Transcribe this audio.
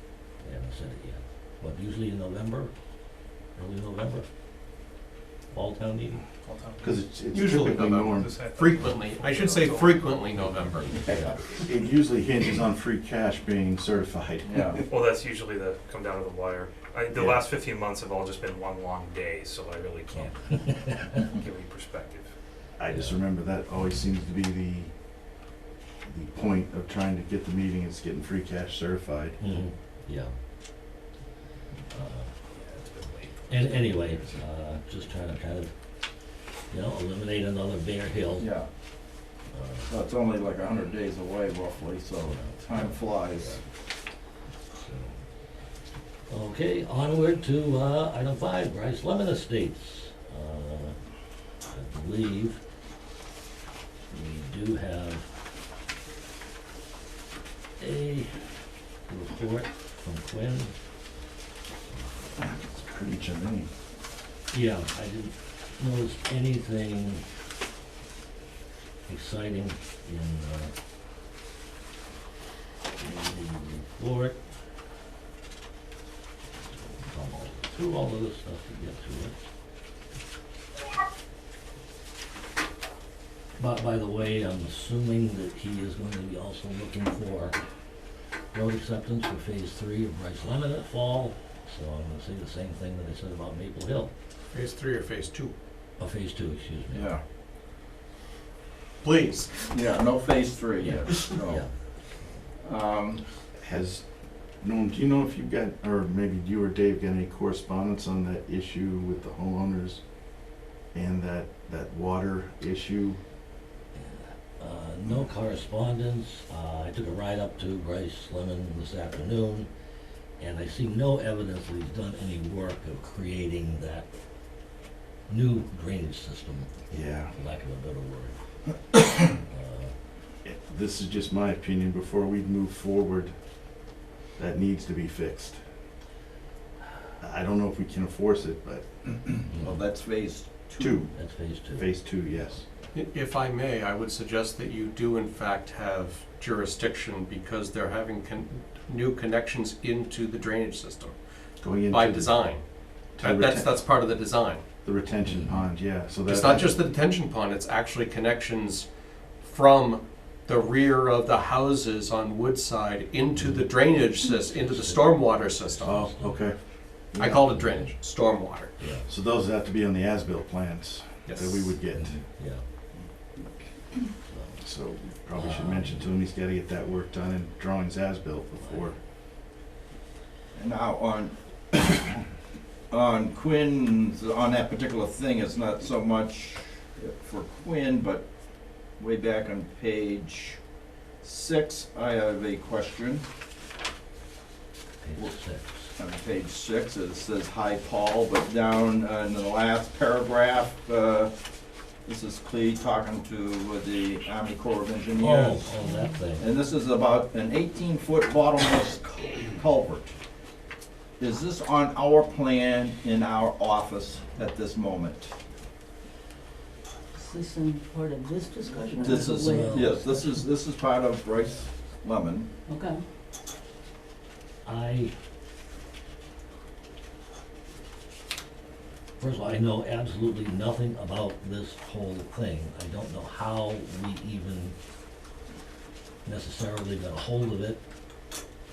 They haven't said it yet, but usually in November, early November, fall town meeting. Because it's it's Usually typically norm. Frequently, I should say frequently November. Yeah. It usually hinges on free cash being certified. Yeah. Well, that's usually the come down to the wire. I, the Yeah. last 15 months have all just been one long day, so I really can't give you perspective. I just remember that always seems to be the, the point of trying to get the meeting is getting free cash certified. Mhm, Yeah. Uh, Yeah, it's been late. And anyway, uh, just trying to kind of, you know, eliminate another Bear Hill. Yeah, uh, so it's only like a hundred days away roughly, so uh, time flies. so. Okay, onward to, uh, item five, Bryce Lemon Estates. Uh, I believe we do have a report from Quinn. It's pretty germane. Yeah, I didn't notice anything exciting in, uh, in the report. Come all- Through all of this stuff to get to it. But by the way, I'm assuming that he is going to be also looking for road acceptance for phase three of Bryce Lemon at fall. So I'm gonna say the same thing that I said about Maple Hill. Phase three or phase two? Oh, phase two, excuse me. Yeah, Please. yeah, no phase three yet, no. Um, Has, Norm, do you know if you got, or maybe you or Dave got any correspondence on that issue with the homeowners and that, that water issue? Uh, no correspondence. Uh, I took a ride up to Bryce Lemon this afternoon, and I see no evidence that he's done any work of creating that new drainage system, Yeah. for lack of a better word. Uh, This is just my opinion, before we move forward, that needs to be fixed. I don't know if we can enforce it, but well, that's phase two. two, Uh, That's phase two. phase two, yes. If I may, I would suggest that you do in fact have jurisdiction because they're having con- new connections into the drainage system Going into. by the- design. to That- That's, reten- that's part of the design. The retention pond, yeah, so that. It's not just the detention pond, it's actually connections from the rear of the houses on Woodside into the drainage sys, into the stormwater system. Oh, okay. I call it drainage, stormwater. Yeah. So those have to be on the as-built plans that we would get. Yeah. So probably Uh-huh. should mention to him, he's gotta get that work done and drawings as-built before. Now, on, on Quinn's, on that particular thing, it's not so much for Quinn, but way back on page six, I have a question. Phase six. on page six, it says hi Paul, but down uh, in the last paragraph, uh, this is Clee talking to uh, the Army Corps of Oh, Engineers. oh, that thing. And this is about an eighteen-foot bottomless cul- culvert. Is this on our plan in our office at this moment? Is this in part of this discussion? or This is, later? yes, this is, this is part of Bryce Lemon. Okay, I. First of all, I know absolutely nothing about this whole thing. I don't know how we even necessarily got a hold of it.